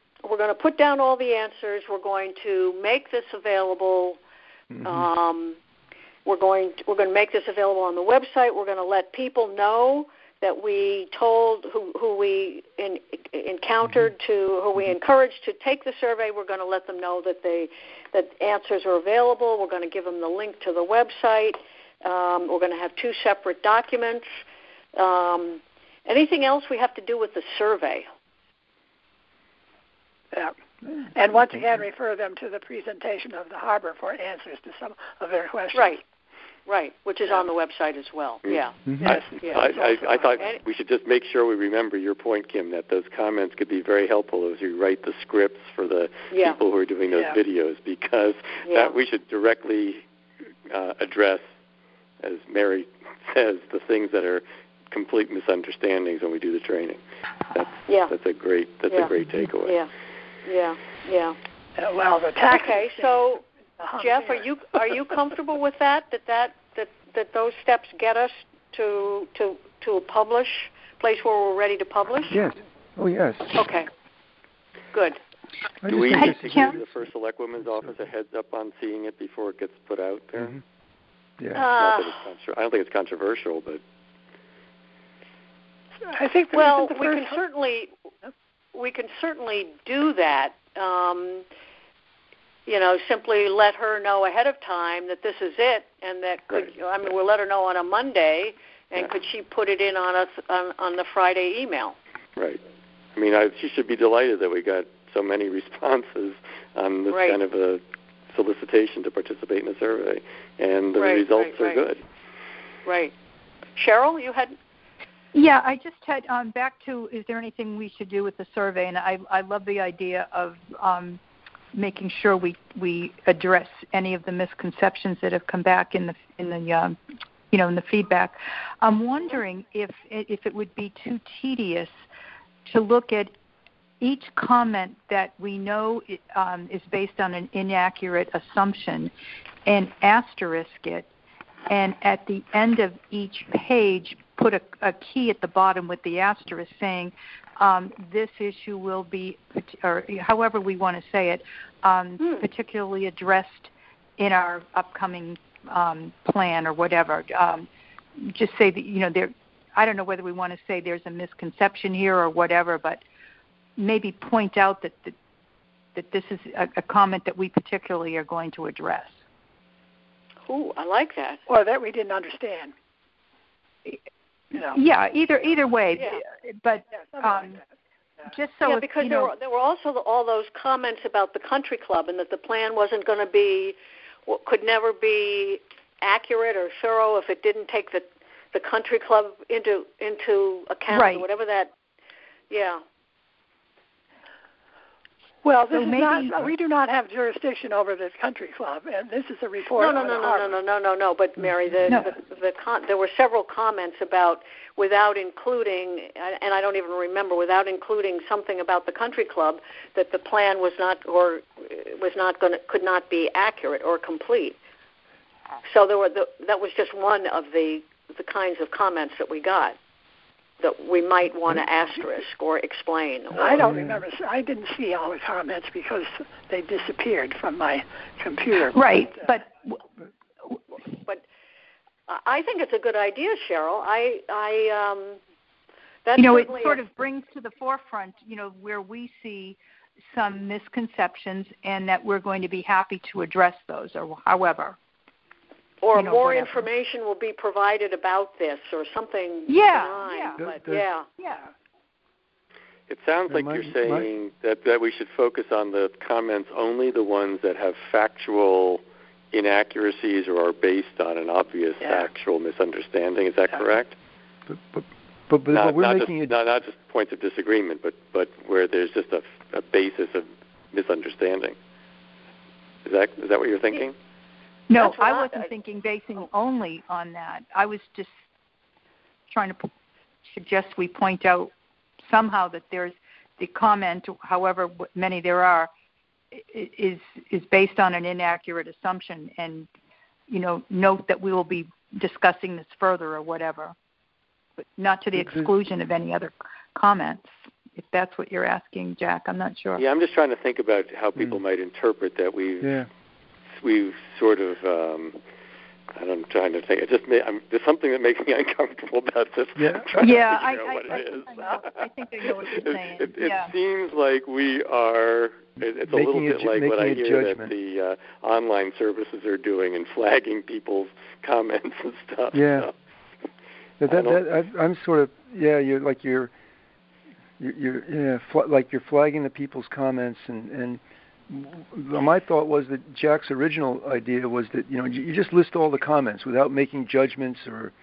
We're going to put down all the answers. We're going to make this available. Mhm. Um, we're going to, we're going to make this available on the website. We're going to let people know that we told who who we in, encountered to who we encouraged to take the survey. We're going to let them know that they that answers are available. We're going to give them the link to the website. Um, we're going to have two separate documents. Um, anything else we have to do with the survey? Yeah. And once again, refer them to the presentation of the harbor for answers to some of their questions. Right, right, which is on the website as well. Mm. Yeah. Mhm. Yes. Yeah. I, it's I, also I thought on- we should just make sure we remember your point, Kim, that those comments could be very helpful as you write the scripts for the Yeah. people who are doing those Yeah. videos, because Yeah. that we should directly uh, address, as Mary says, the things that are complete misunderstandings when we do the training. That's, Yeah. that's a great that's Yeah. a great takeaway. Yeah, yeah, yeah. Uh, well, the tax. Okay, so Uh-huh. Jeff, are you are you comfortable with that? That that that that those steps get us to to to a publish place where we're ready to publish? Yes. Oh yes. Okay. Good. Do we need to give the first selectwoman's office a heads up on seeing it before it gets put out there? Mhm. Yeah. Not that Uh, it's contro- I don't think it's controversial, but I think well, we can certainly we can certainly do that. Um, you know, simply let her know ahead of time that this is it, and that could. I mean, we'll let her know on a Monday, and Yeah. could she put it in on us on, on the Friday email? Right. I mean, I, she should be delighted that we got so many responses on this Right. kind of a solicitation to participate in a survey, and the Right, results right, are right. good. Right. Cheryl, you had Yeah, I just had um, back to is there anything we should do with the survey? And I I love the idea of um, making sure we we address any of the misconceptions that have come back in the in the um, you know in the feedback. I'm wondering if if it would be too tedious to look at each comment that we know um, is based on an inaccurate assumption and asterisk it and at the end of each page put a, a key at the bottom with the asterisk saying um, this issue will be, or however we want to say it, um, Hmm. particularly addressed in our upcoming um, plan or whatever. Um, just say that you know there. I don't know whether we want to say there's a misconception here or whatever, but maybe point out that that, that this is a, a comment that we particularly are going to address. Ooh, I like that. or that we didn't understand. You know. Yeah, either either way, Yeah. but Yeah, something like um, that. just so yeah, if, because you there know, were there were also the, all those comments about the country club and that the plan wasn't going to be well, could never be accurate or thorough if it didn't take the the country club into into account Right. or whatever that. Yeah. Well, this So is maybe- not. We do not have jurisdiction over this country club, and this is a report. No, no, no, no, no, no, no, no, no. But Mary, the No. the, the con- there were several comments about without including, and I don't even remember, without including something about the country club that the plan was not or uh, was not going to could not be accurate or complete. So there were the, that was just one of the the kinds of comments that we got that we might want to asterisk or explain. Or, I don't remember. I didn't see all the comments because they disappeared from my computer. right, uh, but but I- I think it's a good idea, Cheryl. I I um that's you know, it sort a- of brings to the forefront, you know, where we see some misconceptions, and that we're going to be happy to address those, or however. Or you know, more whatever. information will be provided about this or something Yeah, benign, yeah. but The- the- yeah Yeah. It sounds like my- you're saying that, that we should focus on the comments only the ones that have factual inaccuracies or are based on an obvious Yeah. actual misunderstanding. Is that Yeah. correct? But but but, but, not, but we're not making just, it. not, not just points of disagreement, but but where there's just a, a basis of misunderstanding. Is that is that what you're thinking? No, I I- wasn't I- thinking basing only on that. I was just trying to p- suggest we point out somehow that there's the comment, however many there are, i- i- is is based on an inaccurate assumption, and you know, note that we will be discussing this further or whatever, but not to the Mhm. exclusion of any other comments. If that's what you're asking, Jack, I'm not sure. Yeah, I'm just trying to think about how people Mm. might interpret that we've Yeah. We've sort of um, I'm trying to think. It just may, I'm, there's something that makes me uncomfortable about this. Yeah. Trying Yeah, to I- figure out I- what I it think is. I know. I think I know what you're saying. It, it Yeah. seems like we are. It, it's a little Making a bit like what I hear judgment. that the uh, online services are doing and flagging people's comments and stuff. Yeah. So, That, I that, don't- that, I, I'm sort of yeah. You're like you're you're, you're yeah fl- like you're flagging the people's comments and and w- my thought was that Jack's original idea was that you know you, you just list all the comments without making judgments or